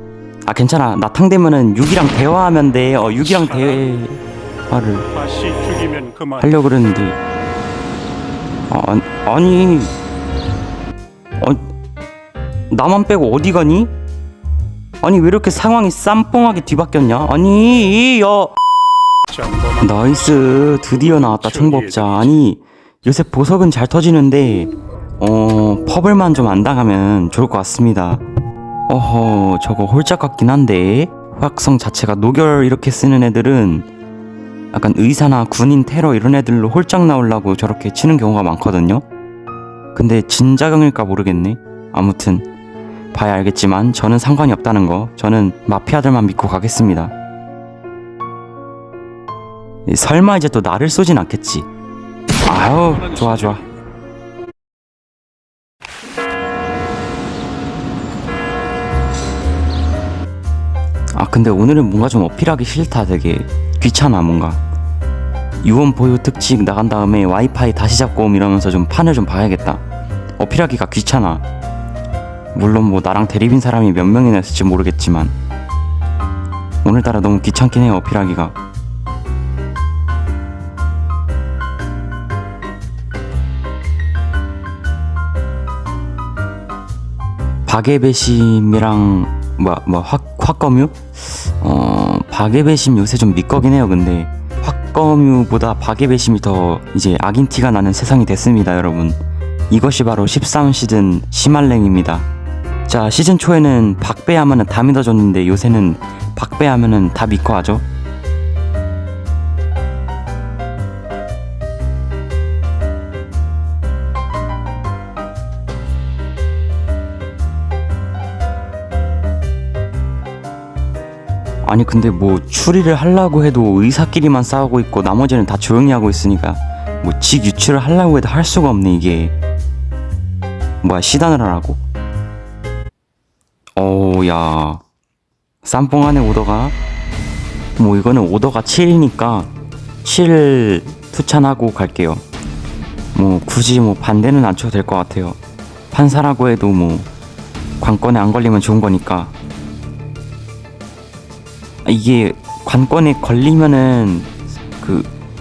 아 괜찮아. 나탕되면은 6이랑 대화하면 돼. 어 6이랑 대화를 다시 죽이면 그만. 하려고 그랬는데 아, 아니, 어, 나만 빼고 어디 가니? 아니 왜 이렇게 상황이 쌈뽕하게 뒤바뀌었냐? 아니 야 정보만 나이스 드디어 나왔다 청법자 아니 요새 보석은 잘 터지는데 어 퍼블만 좀 안 당하면 좋을 것 같습니다. 어허 저거 홀짝 같긴 한데. 화학성 자체가 녹열 이렇게 쓰는 애들은 약간 의사나 군인 테러 이런 애들로 홀짝 나오려고 저렇게 치는 경우가 많거든요. 근데 진작용일까 모르겠네. 아무튼 봐야 알겠지만 저는 상관이 없다는 거. 저는 마피아들만 믿고 가겠습니다. 설마 이제 또 나를 쏘진 않겠지. 아유, 좋아, 좋아. 근데 오늘은 뭔가 좀 어필하기 싫다, 되게. 귀찮아, 뭔가. 유언 보유 특집 나간 다음에 와이파이 다시 잡고 옴 이러면서 좀 판을 좀 봐야겠다. 어필하기가 귀찮아. 물론 뭐 나랑 대립인 사람이 몇 명이나 있을지 모르겠지만. 오늘따라 너무 귀찮긴 해요, 어필하기가. 박예배심이랑 뭐뭐 어 박예배심 요새 좀 믿거긴 해요 근데. 확검유보다 박예배심이 더 이제 악인 티가 나는 세상이 됐습니다 여러분. 이것이 바로 13시즌 심할랭입니다. 자 시즌 초에는 박배 하면은 다 믿어줬는데 요새는 박배 하면은 다 믿고 하죠 아니 근데 뭐 추리를 하려고 해도 의사끼리만 싸우고 있고 나머지는 다 조용히 하고 있으니까 뭐 직 유출을 하려고 해도 할 수가 없네 이게. 뭐야 시단을 하라고? 어우야. 쌈뽕 안에 오더가? 뭐 이거는 오더가 7이니까 7 투찬하고 갈게요. 뭐 굳이 뭐 반대는 안 쳐도 될 것 같아요. 판사라고 해도 뭐 관건에 안 걸리면 좋은 거니까 이게 관건에 걸리면은 그